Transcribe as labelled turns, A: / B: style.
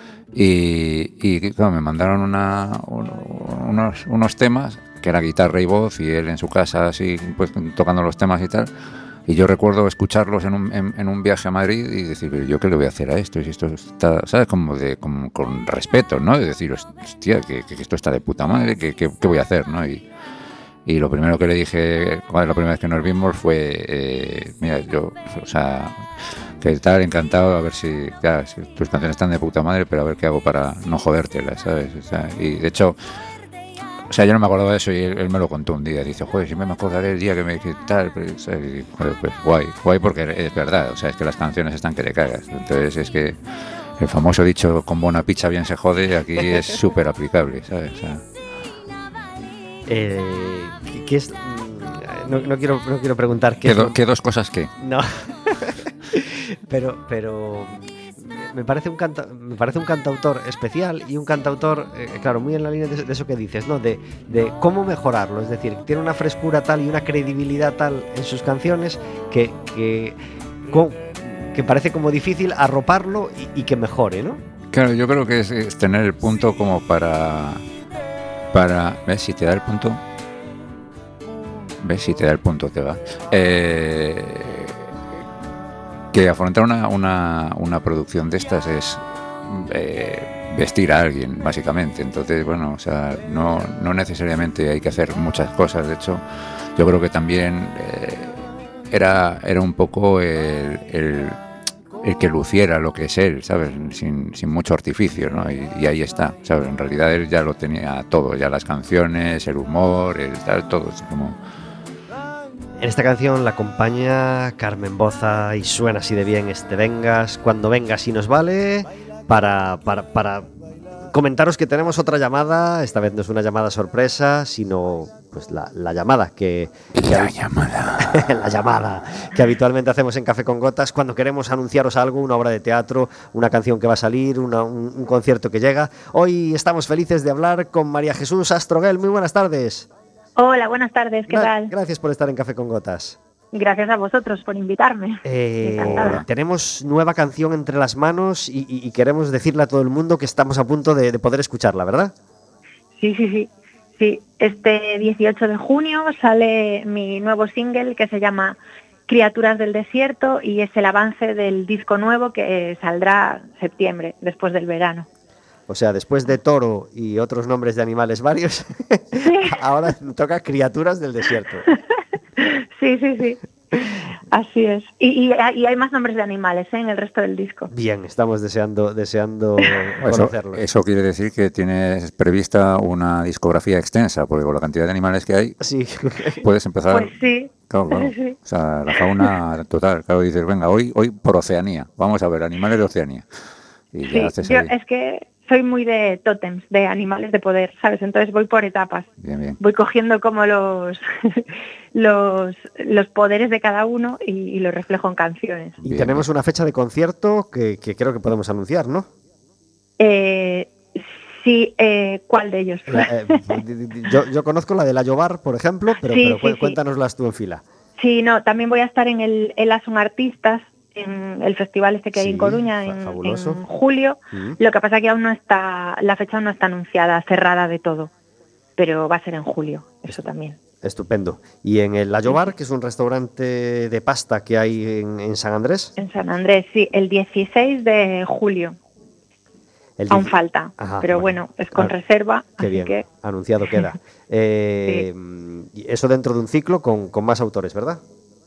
A: Y, y me mandaron una, un- unos, unos temas que era guitarra y voz, y él en su casa así, pues tocando los temas y tal. Y yo recuerdo escucharlos en un, en, en un viaje a Madrid y decir, "Pero yo qué le voy a hacer a esto, y esto está, ¿sabes? Como de, con respeto, ¿no? De decir, hostia, que, que esto está de puta madre, que, que- ¿qué voy a hacer, no? Y, y lo primero que le dije, cuando la primera vez que nos vimos fue, eh, mira, yo, o sea, que tal, encantado, a ver si, tus canciones están de puta madre, pero a ver qué hago para no jodértelas, ¿sabes? Y de hecho, o sea, yo no me acordaba de eso y él, él me lo contó un día. Dice, joder, siempre me acordaré el día que me que tal. Joder, pues guay, guay porque es verdad. O sea, es que las canciones están que te cagas. Entonces es que el famoso dicho con buena picha bien se jode, aquí es súper aplicable, ¿sabes? O sea,
B: Eh, ¿qué- qué es? No, no quiero, no quiero preguntar qué
A: ¿qué, qué dos cosas qué?
B: No. pero, pero me parece un me parece un cantautor especial y un cantautor, eh, claro, muy en la línea de, eso que dices, ¿no? De, de cómo mejorarlo. Es decir, tiene una frescura tal y una credibilidad tal en sus canciones que, que, que parece como difícil arroparlo y, que mejore, ¿no?
A: Claro, yo creo que es, es tener el punto como para. para ¿Ves? Si te da el punto. ¿Ves? Si te da el punto, te va. Eh, que afrontar una, una, una producción de estas es eh, vestir a alguien, básicamente. Entonces, bueno, o sea, no, no necesariamente hay que hacer muchas cosas. De hecho, yo creo que también eh, era, era un poco el, el- que luciera lo que es él, ¿sabes? Sin, sin mucho artificio, ¿no? Y, y ahí está, ¿sabes? En realidad él ya lo tenía todo, ya las canciones, el humor, el tal, todo. como...
B: En esta canción la acompaña Carmen Boza y suena así de bien este Vengas, cuando vengas y nos vale, para, para, para comentaros que tenemos otra llamada, esta vez no es una llamada sorpresa, sino pues la, la llamada que... La
A: llamada.
B: la llamada que habitualmente hacemos en Café con Gotas cuando queremos anunciaros algo, una obra de teatro, una canción que va a salir, una- un, un concierto que llega. Hoy estamos felices de hablar con María Jesús Astroguel. Muy buenas tardes.
C: Hola, buenas tardes, ¿qué
B: Gra-
C: tal?
B: Gracias por estar en Café con Gotas.
C: Gracias a vosotros por invitarme.
B: Eh, tenemos nueva canción entre las manos y, y- y queremos decirle a todo el mundo que estamos a punto de, de poder escucharla, ¿verdad?
C: Sí, sí, sí. Sí, este 18 de junio sale mi nuevo single que se llama Criaturas del Desierto y es el avance del disco nuevo que saldrá septiembre, después del verano.
B: O sea, después de toro y otros nombres de animales varios, ahora toca criaturas del desierto.
C: Sí, sí, sí. Así es. Y, y hay- y hay más nombres de animales ¿eh? en el resto del disco.
B: Bien, estamos deseando, deseando
A: Eso,
B: conocerlo.
A: eso quiere decir que tienes prevista una discografía extensa, porque con la cantidad de animales que hay,
B: Sí.
A: puedes empezar...
C: Pues sí.
A: Claro, claro.
C: Sí, sí.
A: O sea, la fauna total. Claro, dices, venga, hoy, hoy por Oceanía. Vamos a ver, animales de Oceanía. Y
C: Sí,
A: haces
C: yo es que soy muy de tótems, de animales de poder, ¿sabes? Entonces voy por etapas.
A: Bien, bien.
C: Voy cogiendo como los los, los poderes de cada uno y, y los reflejo en canciones.
B: Y tenemos una fecha de concierto que, que creo que podemos anunciar, ¿no?
C: Eh, sí, eh, ¿cuál de ellos?
B: La- eh, yo, yo conozco la de la Llobar, por ejemplo, pero,
C: Sí,
B: pero
C: sí,
B: cu-
C: sí.
B: cuéntanoslas tú en fila.
C: Sí, no, también voy a estar en el El Asun Artistas, en el festival este que hay
B: Sí,
C: en Coruña en, julio.
B: Mm.
C: Lo que pasa que aún no está, la fecha aún no está anunciada, cerrada de todo, pero va a ser en julio, eso también.
B: Estupendo. Y en el La Llobar, que es un restaurante de pasta que hay en, en San Andrés.
C: En San Andrés, sí, el 16 de julio.
B: El
C: Aún falta,
B: Ajá,
C: pero bueno, es con
B: Ah,
C: reserva,
B: Qué
C: así
B: bien,
C: que
B: anunciado queda. Eh, Eso dentro de un ciclo con, con más autores, ¿verdad?